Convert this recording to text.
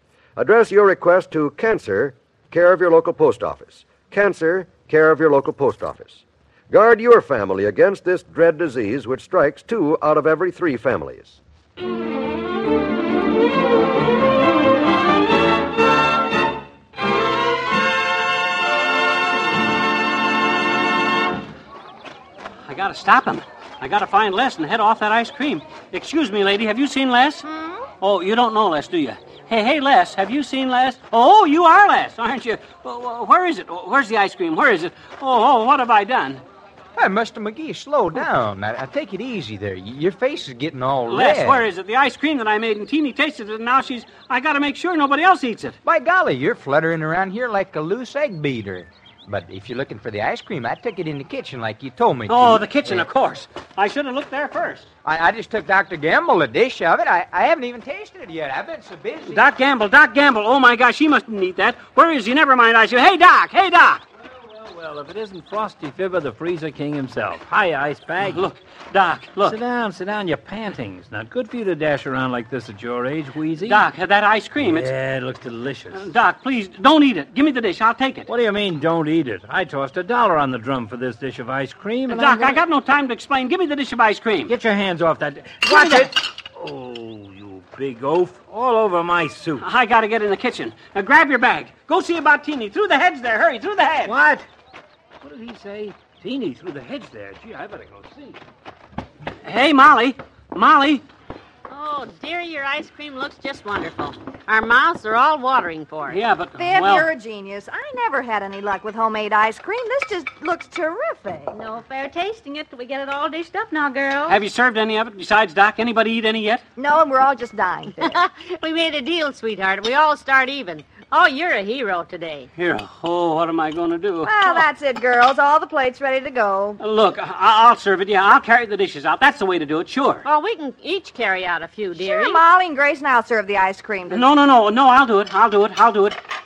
Address your request to Cancer, care of your local post office. Cancer, care of your local post office. Guard your family against this dread disease which strikes two out of every three families. I gotta stop him. I gotta find Les and head off that ice cream. Excuse me, lady, have you seen Les? Oh, you don't know Les, do you? Hey, hey, Les, have you seen Les? Oh, you are Les, aren't you? Well, well, Where is it? Oh, Where's the ice cream? Where is it? Oh, oh, what have I done? Hey, Mr. McGee, slow down. Now, now, take it easy there. Y- Your face is getting all Les, red. where is it? The ice cream that I made and Teeny tasted it, and now she's. I gotta make sure nobody else eats it. By golly, you're fluttering around here like a loose egg beater. But if you're looking for the ice cream, I took it in the kitchen like you told me Oh, to. the kitchen, of course. I should have looked there first. I, I just took Dr. Gamble a dish of it. I, I haven't even tasted it yet. I've been so busy. Doc Gamble, Doc Gamble. Oh my gosh, he mustn't eat that. Where is he? Never mind. I said, hey Doc, hey Doc. Well, well, if it isn't Frosty Fibber, the Freezer King himself. Hi, Ice Bag. Look, Doc, look. Sit down, sit down. You're panting. It's not good for you to dash around like this at your age, Wheezy. Doc, that ice cream. It's Yeah, it looks delicious. Doc, please don't eat it. Give me the dish. I'll take it. What do you mean, don't eat it? I tossed a dollar on the drum for this dish of ice cream. and I'm Doc, I gonna- got no time to explain. Give me the dish of ice cream. Get your hands off that. me Watch that- it! Oh, you big oaf. All over my soup. I gotta get in the kitchen. Now grab your bag. Go see about Teeny. Through the hedge there. Hurry, through the hedge. What? What did he say? Teeny through the hedge there. Gee, I better go see. Hey, Molly. Molly. Oh, dear, your ice cream looks just wonderful. Our mouths are all watering for it. Yeah, but Fib, Uh, well, you're a genius. I never had any luck with homemade ice cream. This just looks terrific. No fair tasting it till we get it all dished up now, girls. have you served any of it besides Doc? Anybody eat any yet? No, and we're all just dying, Fib. we made a deal, sweetheart. We all start even. Oh, you're a hero today. Here. Oh, what am I going to do? Well, that's it, girls. All the plates ready to go. Look, I- I'll serve it. Yeah, I'll carry the dishes out. That's the way to do it, sure. Oh, we can each carry out a few, dearie. Sure, Molly and Grace and I'll serve the ice cream. to- No, no, no, no. I'll do it. I'll do it. I'll do it.